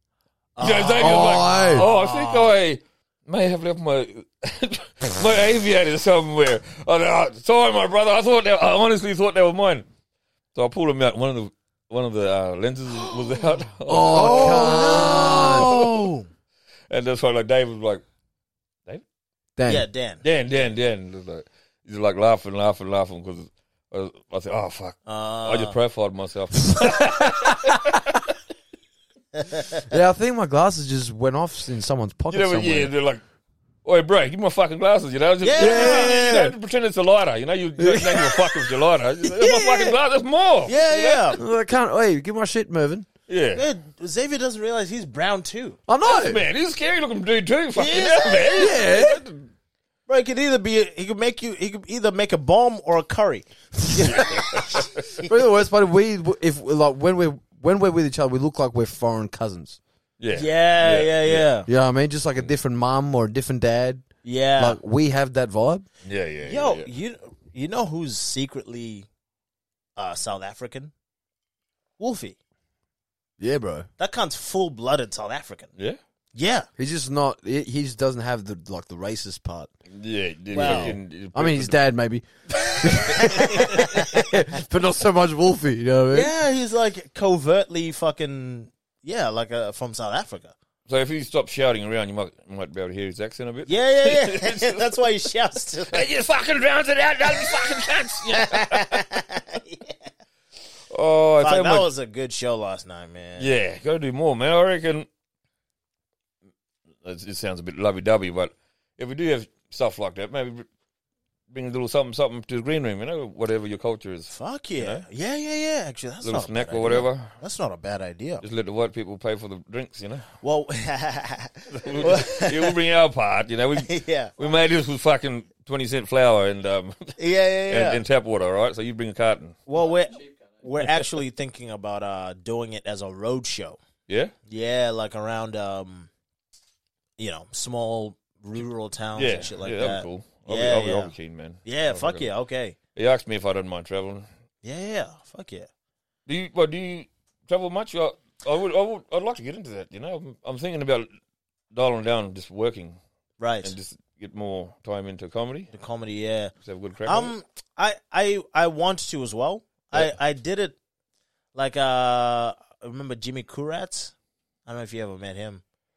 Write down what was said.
know, Xavier was like, Oh. oh, I think I may have left my my aviator somewhere. I was like, "Oh, sorry, my brother. I thought they, I honestly thought they were mine. So I pulled them out. One of the one of the uh, lenses was out. Oh, and that's why like David was like, Damn. yeah, Dan. Dan, Dan, Dan. Just like, he's like laughing, laughing, laughing because I, was- I said, oh fuck, Uh, I just profiled myself. Yeah, I think my glasses just went off in someone's pocket You know, somewhere. yeah, they're like, "Oi, bro, give me my fucking glasses." You know, just, Yeah, yeah, yeah, Don't pretend it's a lighter. You know, you don't give a fuck with your lighter. Just, That's my fucking glass. That's more. yeah, yeah. Well, I can't. Wait, give my shit, Mervin. yeah. Dude, Xavier doesn't realize he's brown too. I know. Man, he's a scary looking dude too. Fucking Yeah. hell, man. Yeah. Bro, he could either be he could make you he could either make a bomb or a curry. Probably the worst part. if We if like when we're when we're with each other, we look like we're foreign cousins. Yeah, Yeah, yeah, yeah, You know what I mean? Just like a different mum or a different dad. yeah. Like we have that vibe. yeah, yeah. Yo, yeah, yeah. you you know who's secretly uh, South African? Wolfie. Yeah, bro. That cunt's full blooded South African. yeah, Yeah. He's just not. He he just doesn't have the like the racist part. yeah. dude, Wow. fucking- I mean, his dad maybe, but not so much Wolfie. You know what I mean? Yeah, he's like covertly fucking yeah, like uh, from South Africa. so if he stops shouting around, you might you might be able to hear his accent a bit. Yeah, yeah, yeah. That's why he shouts. To Hey, you fucking rounds it out, don't you fucking cunts. Oh, I tell Fuck, you that what- was a good show last night, man. Yeah, got to do more, man. I reckon it, it sounds a bit lovey dovey, but if we do have stuff like that, maybe br- bring a little something something to the green room, you know, whatever your culture is. Fuck yeah. Yeah, yeah, yeah. Actually, that's little not a snack bad or idea. whatever. That's not a bad idea. Just let the white people pay for the drinks, you know. Well, We'll, just- yeah, we'll bring our part, you know. We, yeah. we made this with fucking 20 cent flour and, um, Yeah, yeah, yeah. and, and tap water, all right? So you bring a carton. well, we're we're actually thinking about uh doing it as a road show. Yeah? Yeah, like around um, you know, small rural towns yeah. and shit like yeah, that. that'd be cool. I'll, Yeah, be, I'll, be, yeah. I'll be keen, man. Yeah, I'll be fuck keen. yeah. Okay. He asked me if I didn't mind traveling. Yeah, yeah. Fuck yeah. Do you? Well, do you travel much? I, I would. I would. I'd like to get into that. You know, I'm, I'm thinking about dialing down, just working, Right. and just get more time into comedy. the comedy, yeah. Just have a good crack. at it. Um, I I I want to as well. Yeah. I I did it like uh, I remember Jimmy Kuratz. I don't know if you ever met him.